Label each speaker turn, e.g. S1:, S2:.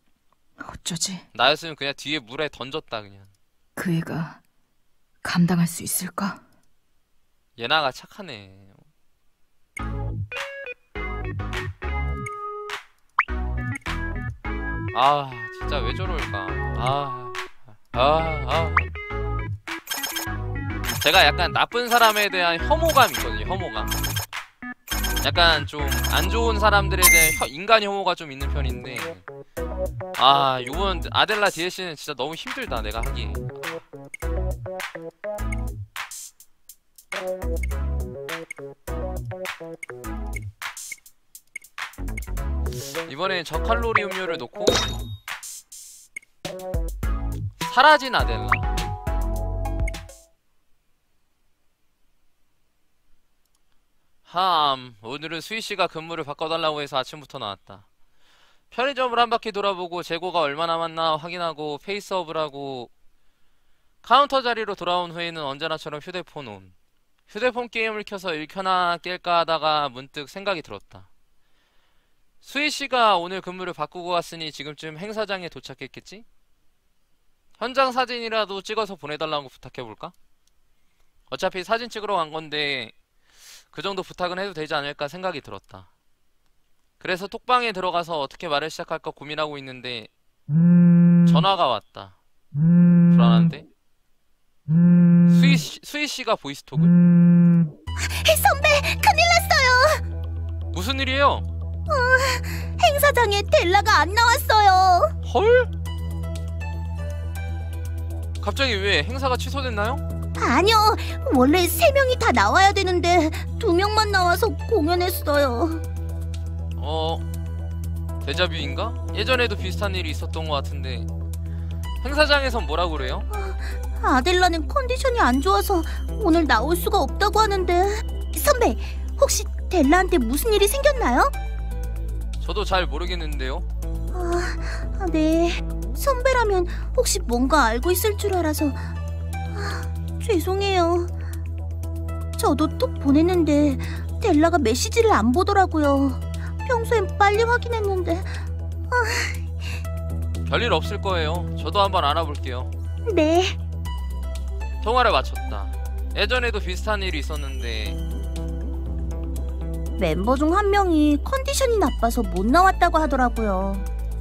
S1: 어쩌지?
S2: 나였으면 그냥 뒤에 물에 던졌다 그냥.
S1: 그 애가 감당할 수 있을까?
S2: 예나가 착하네. 아, 진짜 왜 저럴까? 아, 아, 아. 제가 약간 나쁜 사람에 대한 혐오감이 있거든요, 혐오감. 약간 좀 안 좋은 사람들에 대한 혀- 인간 혐오가 좀 있는 편인데 아 요번 아델라 DLC는 진짜 너무 힘들다 내가 하기 이번엔 저칼로리 음료를 놓고 사라진 아델라 함, 오늘은 수희 씨가 근무를 바꿔달라고 해서 아침부터 나왔다. 편의점을 한 바퀴 돌아보고 재고가 얼마 남았나 확인하고 페이스업을 하고 카운터 자리로 돌아온 후에는 언제나처럼 휴대폰 온. 휴대폰 게임을 켜서 읽혀나 깰까 하다가 문득 생각이 들었다. 수희 씨가 오늘 근무를 바꾸고 왔으니 지금쯤 행사장에 도착했겠지? 현장 사진이라도 찍어서 보내달라고 부탁해볼까? 어차피 사진 찍으러 간 건데 그 정도 부탁은 해도 되지 않을까 생각이 들었다. 그래서 톡방에 들어가서 어떻게 말을 시작할까 고민하고 있는데 전화가 왔다. 불안한데? 수희, 씨- 수희 씨가 보이스톡을?
S3: 선배, 큰일 났어요.
S2: 무슨 일이에요?
S3: 행사장에 델라가 안 나왔어요.
S2: 헐? 갑자기 왜 행사가 취소됐나요?
S3: 아니요, 원래 세 명이 다 나와야 되는데 두 명만 나와서 공연했어요.
S2: 어... 데자뷰인가? 예전에도 비슷한 일이 있었던 것 같은데 행사장에선 뭐라고 그래요?
S3: 아델라는 컨디션이 안 좋아서 오늘 나올 수가 없다고 하는데 선배, 혹시 델라한테 무슨 일이 생겼나요?
S2: 저도 잘 모르겠는데요
S3: 아, 아, 네. 선배라면 혹시 뭔가 알고 있을 줄 알아서 아, 죄송해요. 저도 톡 보냈는데 델라가 메시지를 안 보더라고요. 평소엔 빨리 확인했는데
S2: 별일 없을 거예요 저도 한번 알아볼게요
S3: 네.
S2: 통화를 마쳤다 예전에도 비슷한 일이 있었는데
S3: 멤버 중 한 명이 컨디션이 나빠서 못 나왔다고 하더라고요.